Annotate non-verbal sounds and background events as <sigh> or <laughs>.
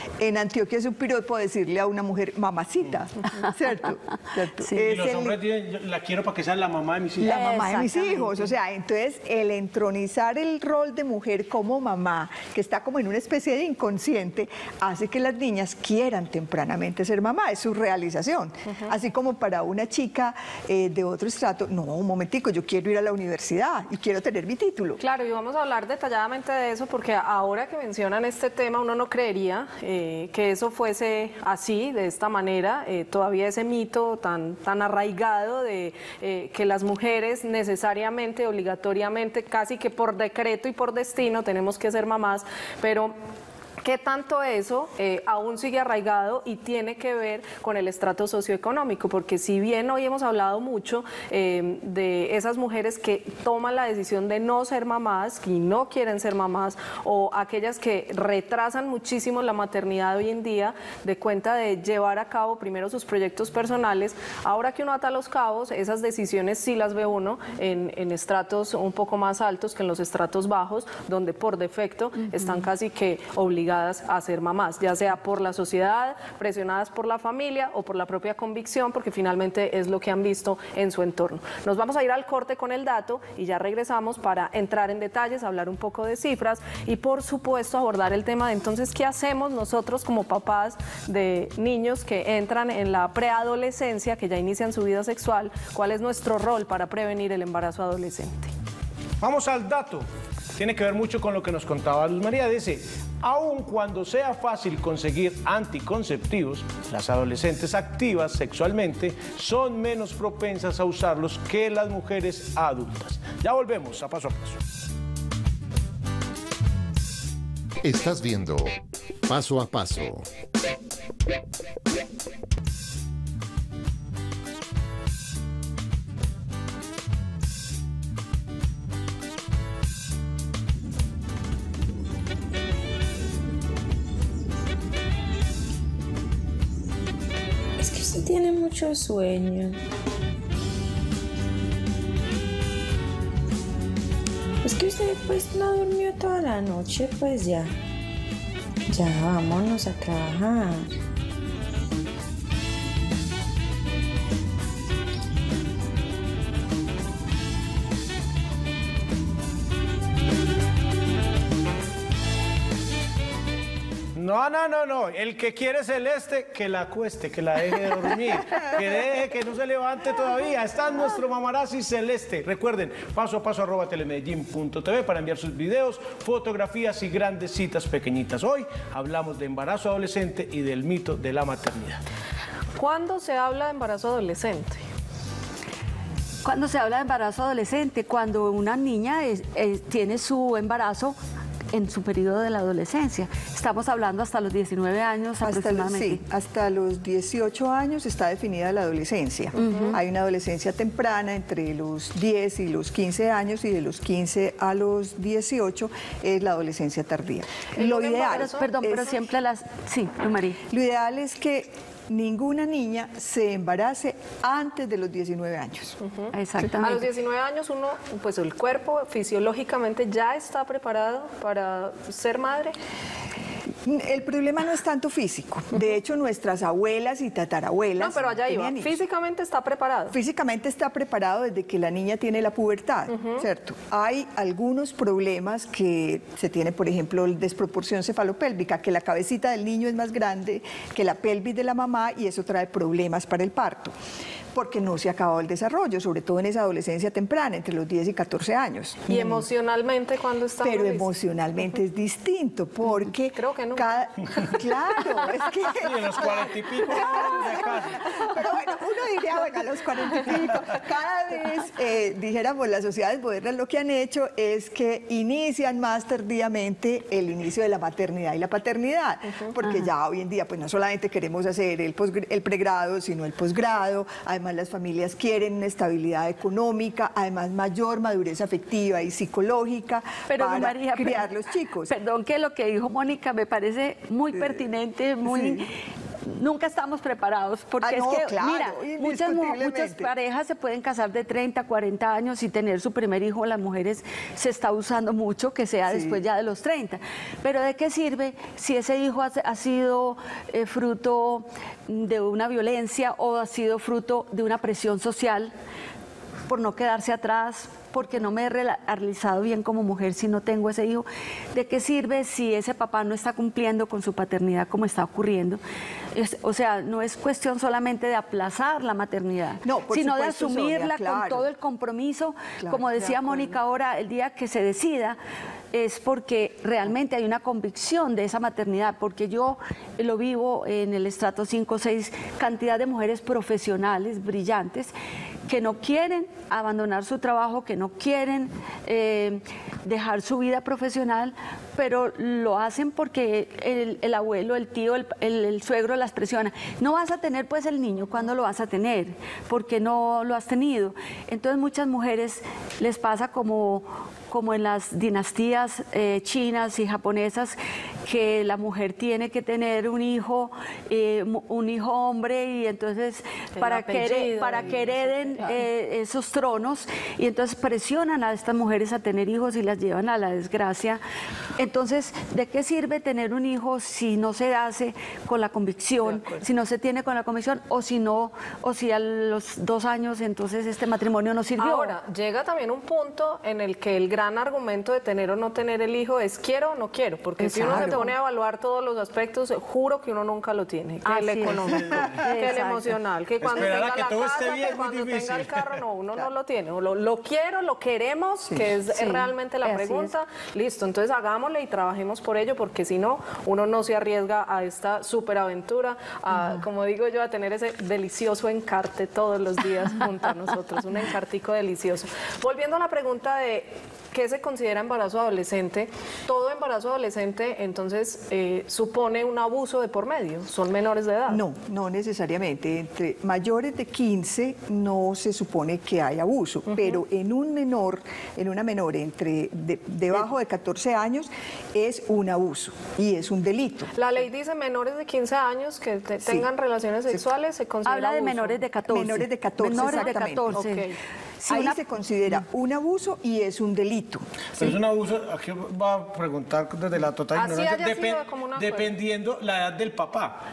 en Antioquia es un piropo decirle a una mujer mamacita, <laughs> ¿cierto? ¿Cierto? Sí. Y los el- hombres dicen, "Yo la quiero para que sea la mamá de mis hijos. la mamá de mis hijos. O sea, entonces el entronizar el rol de mujer como mamá, que está como en una especie de inconsciente, hace que las niñas quieran tempranamente ser mamá, es su realización. Así como para una chica eh, de otro estrato, no, un momentico, yo quiero ir a la universidad y quiero tener mi título. Claro, y vamos a hablar detalladamente de eso porque ahora que mencionan este tema uno no creería eh, que eso fuese así, de esta manera, eh, todavía ese mito tan, tan arraigado de eh, que las mujeres necesariamente, obligatoriamente, casi que por decreto y por destino tenemos que ser mamás, pero... ¿Qué tanto eso eh, aún sigue arraigado y tiene que ver con el estrato socioeconómico? Porque si bien hoy hemos hablado mucho eh, de esas mujeres que toman la decisión de no ser mamás y no quieren ser mamás, o aquellas que retrasan muchísimo la maternidad hoy en día de cuenta de llevar a cabo primero sus proyectos personales, ahora que uno ata los cabos, esas decisiones sí las ve uno en, en estratos un poco más altos que en los estratos bajos, donde por defecto están casi que a ser mamás, ya sea por la sociedad, presionadas por la familia o por la propia convicción, porque finalmente es lo que han visto en su entorno. Nos vamos a ir al corte con el dato y ya regresamos para entrar en detalles, hablar un poco de cifras y por supuesto abordar el tema de entonces qué hacemos nosotros como papás de niños que entran en la preadolescencia, que ya inician su vida sexual, cuál es nuestro rol para prevenir el embarazo adolescente. Vamos al dato. Tiene que ver mucho con lo que nos contaba Luz María. Dice, aun cuando sea fácil conseguir anticonceptivos, las adolescentes activas sexualmente son menos propensas a usarlos que las mujeres adultas. Ya volvemos a paso a paso. Estás viendo Paso a Paso. Mucho sueño. Es que usted pues no durmió toda la noche, pues ya. Ya, vámonos a trabajar. No, no, no, no. El que quiere celeste, que la acueste, que la deje dormir, que deje que no se levante todavía. Está nuestro mamarazzi celeste. Recuerden, paso a paso arroba telemedellín.tv para enviar sus videos, fotografías y grandes citas pequeñitas. Hoy hablamos de embarazo adolescente y del mito de la maternidad. ¿Cuándo se habla de embarazo adolescente? Cuando se habla de embarazo adolescente, cuando una niña es- es- tiene su embarazo en su periodo de la adolescencia. Estamos hablando hasta los 19 años Hasta los, sí, hasta los 18 años está definida la adolescencia. Hay una adolescencia temprana entre los 10 y los 15 años y de los 15 a los 18 es la adolescencia tardía. Lo ideal, Pero, perdón, pero es- siempre las... Sí, María. lo ideal es que ninguna niña se embarace antes de los 19 años. A los Exactamente. 19 años uno, pues el cuerpo fisiológicamente ya está preparado para ser madre. El problema no es tanto físico. De hecho, nuestras abuelas y tatarabuelas No, pero allá iba. hijos. Físicamente está preparado. Físicamente está preparado desde que la niña tiene la pubertad, ¿cierto? Hay algunos problemas que se tiene, por ejemplo, desproporción cefalopélvica, que la cabecita del niño es más grande que la pelvis de la mamá y eso trae problemas para el parto, porque no se ha acabado el desarrollo, sobre todo en esa adolescencia temprana, entre los 10 y 14 años. Y emocionalmente cuando está Pero emocionalmente es distinto, <laughs> porque Creo que no. cada... <laughs> Claro, es que... Y en los cuarenta y pico. Pero bueno, uno diría, bueno, a los cuarenta y pico, cada vez, eh, dijéramos, las sociedades modernas lo que han hecho es que inician más tardíamente el inicio de la maternidad y la paternidad, porque ya hoy en día, pues no solamente queremos hacer el, el pregrado, sino el posgrado, además las familias quieren una estabilidad económica, además mayor madurez afectiva y psicológica Pero para María, criar los chicos. Perdón que lo que dijo Mónica me parece muy pertinente, muy sí. Nunca estamos preparados porque Ah, no, es que claro, mira, muchas mu- muchas parejas se pueden casar de 30, 40 años y tener su primer hijo, las mujeres se está usando mucho que sea Sí. después ya de los 30. Pero ¿de qué sirve si ese hijo ha, ha sido eh, fruto de una violencia o ha sido fruto de una presión social? por no quedarse atrás, porque no me he realizado bien como mujer si no tengo ese hijo. ¿De qué sirve si ese papá no está cumpliendo con su paternidad como está ocurriendo? Es- o sea, no es cuestión solamente de aplazar la maternidad, No, sino de asumirla con todo el compromiso. Claro, como de decía. Mónica ahora, el día que se decida es porque realmente hay una convicción de esa maternidad, porque yo lo vivo en el estrato 5 o 6, cantidad de mujeres profesionales, brillantes, que no quieren abandonar su trabajo, que no quieren eh, dejar su vida profesional, pero lo hacen porque el, el abuelo, el tío, el, el- suegro las presiona. No vas a tener pues el niño, ¿cuándo lo vas a tener? Porque no lo has tenido. Entonces muchas mujeres les pasa como como en las dinastías eh, chinas y japonesas, que la mujer tiene que tener un hijo, eh, un hijo hombre, y entonces para que, para que hereden eh, esos tronos, y entonces presionan a estas mujeres a tener hijos y las llevan a la desgracia. Entonces, ¿de qué sirve tener un hijo si no se hace con la convicción, si no se tiene con la convicción, o si no, o si a los dos años entonces este matrimonio no sirvió? Ahora, llega también un punto en el que el gran argumento de tener o no tener el hijo es quiero o no quiero, porque si uno se pone a evaluar todos los aspectos, juro que uno nunca lo tiene, que el es. económico, que el <laughs> emocional, que cuando Esperar tenga que la todo esté casa, bien que cuando tenga el carro, no, uno no lo tiene, lo, lo quiero, lo queremos, que es Sí, realmente la así es. pregunta, listo, entonces hagámosle y trabajemos por ello, porque si no, uno no se arriesga a esta superaventura, a, como digo yo, a tener ese delicioso encarte todos los días junto a nosotros, un <laughs> encartico delicioso. Volviendo a la pregunta de ¿qué se considera embarazo adolescente? Todo embarazo adolescente entonces eh, supone un abuso de por medio, son menores de edad. No, no necesariamente. Entre mayores de 15 no se supone que hay abuso, pero en un menor, en una menor entre de- debajo de 14 años es un abuso y es un delito. La ley dice menores de 15 años que te- Sí. tengan relaciones sexuales se considera Habla de abuso. menores de 14. Menores de 14, Menores de exactamente. 14. Ok. Si Ahí una- se considera un abuso y es un delito. Pero es un abuso, aquí va a preguntar desde la total Así ignorancia, dependiendo la edad del papá.